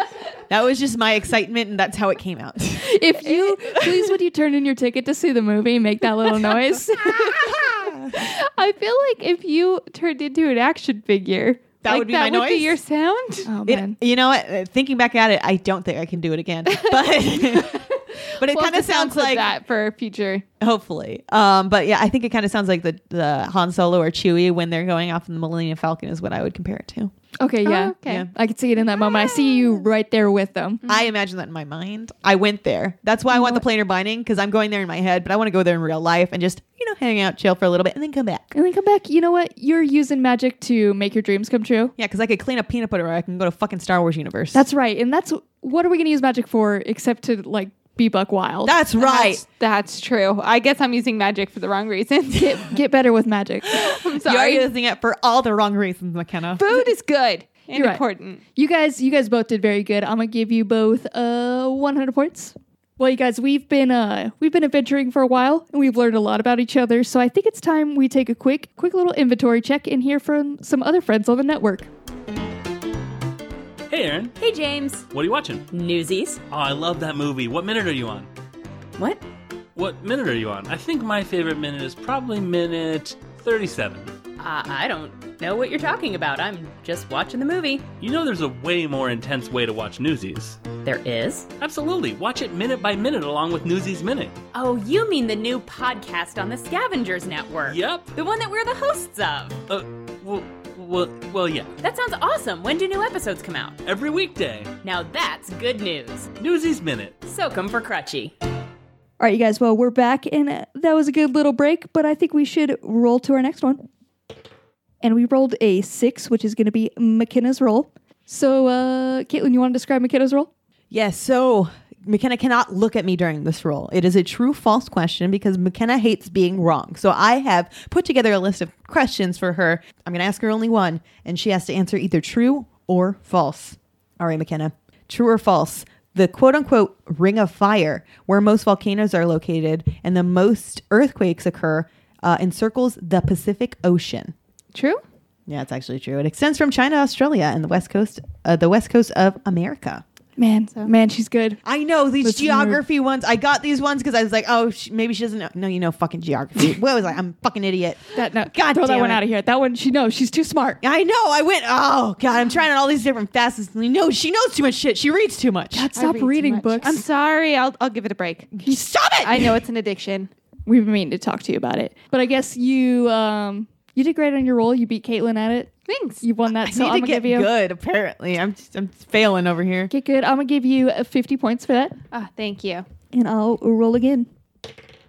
that was just my excitement, and that's how it came out. Oh, If you please, when you turn in your ticket to see the movie, make that little noise. I feel like if you turned into an action figure, That like, would be that my would be noise? your sound. oh It- man, you know what? Uh, Thinking back at it, I don't think I can do it again. But but it We'll kind have to of sounds sound clip like that for future. hopefully. Um, but yeah, I think it kind of sounds like the the Han Solo or Chewie when they're going off in the Millennium Falcon is what I would compare it to. okay, yeah, Oh, okay. Yeah. Mm. I could see it in that moment. I see you right there with them. I imagine that in my mind. I went there. That's why I want the planar binding because I'm going there in my head, but I want to go there in real life and just you know hang out, chill for a little bit, and then come back. And then come back. You know what? You're using magic to make your dreams come true. Yeah, because I could clean up peanut butter, or I can go to fucking Star Wars universe. That's right. And that's what are we gonna use magic for except to like be buck wild? that's right. That's, that's true. I guess I'm using magic for the wrong reasons. get get better with magic. I'm You're sorry. using it for all the wrong reasons, McKenna. Food is good and You're right. important. You guys, you guys both did very good. I'm gonna give you both uh 100 points. Well, you guys, we've been uh we've been adventuring for a while and we've learned a lot about each other. So I think it's time we take a quick quick little inventory check and hear from some other friends on the network. Hey, Aaron. Hey, James. What are you watching? Newsies. Oh, I love that movie. What minute are you on? What? What minute are you on? I think my favorite minute is probably minute 37. Uh, I don't know what you're talking about. I'm just watching the movie. You know there's a way more intense way to watch Newsies. There is? Absolutely. Watch it minute by minute along with Newsies Minute. Oh, you mean the new podcast on the Scavengers Network? Yep. The one that we're the hosts of. Uh, well, well, well, yeah. That sounds awesome. When do new episodes come out? Every weekday. Now that's good news. Newsies Minute. Soak 'em for Crutchy. All right, you guys. Well, we're back, and uh, that was a good little break, but I think we should roll to our next one. And we rolled a six, which is going to be McKenna's roll. So, uh, Caitlin, you want to describe McKenna's roll? Yes, so McKenna cannot look at me during this role. It is a true false question because McKenna hates being wrong. So I have put together a list of questions for her. I'm going to ask her only one, and she has to answer either true or false. All right, McKenna. True or false? The quote unquote ring of fire, where most volcanoes are located and the most earthquakes occur, uh, encircles the Pacific Ocean. True? Yeah, it's actually true. It extends from China, Australia, and the west coast, uh, the west coast of America. Man, man, she's good. I know these That's geography ones. I got these ones because I was like, oh, sh- maybe she doesn't know. No, you know fucking geography. what was I? I'm a fucking idiot. That no, God throw that damn one it. out of here. That one, she knows she's too smart. I know. I went, oh, God, I'm trying on all these different facets. You know, she knows too much shit. She reads too much. God, stop reading books. I'm sorry. I'll, I'll give it a break. Stop it. I know it's an addiction. We've been meaning to talk to you about it, but I guess you um you did great on your roll. You beat Caitlin at it. Thanks. You won that. so need I'm to gonna get give you good, apparently. I'm just, I'm failing over here. get good. I'm gonna give you uh, 50 points for that, Ah, thank you. and I'll roll again.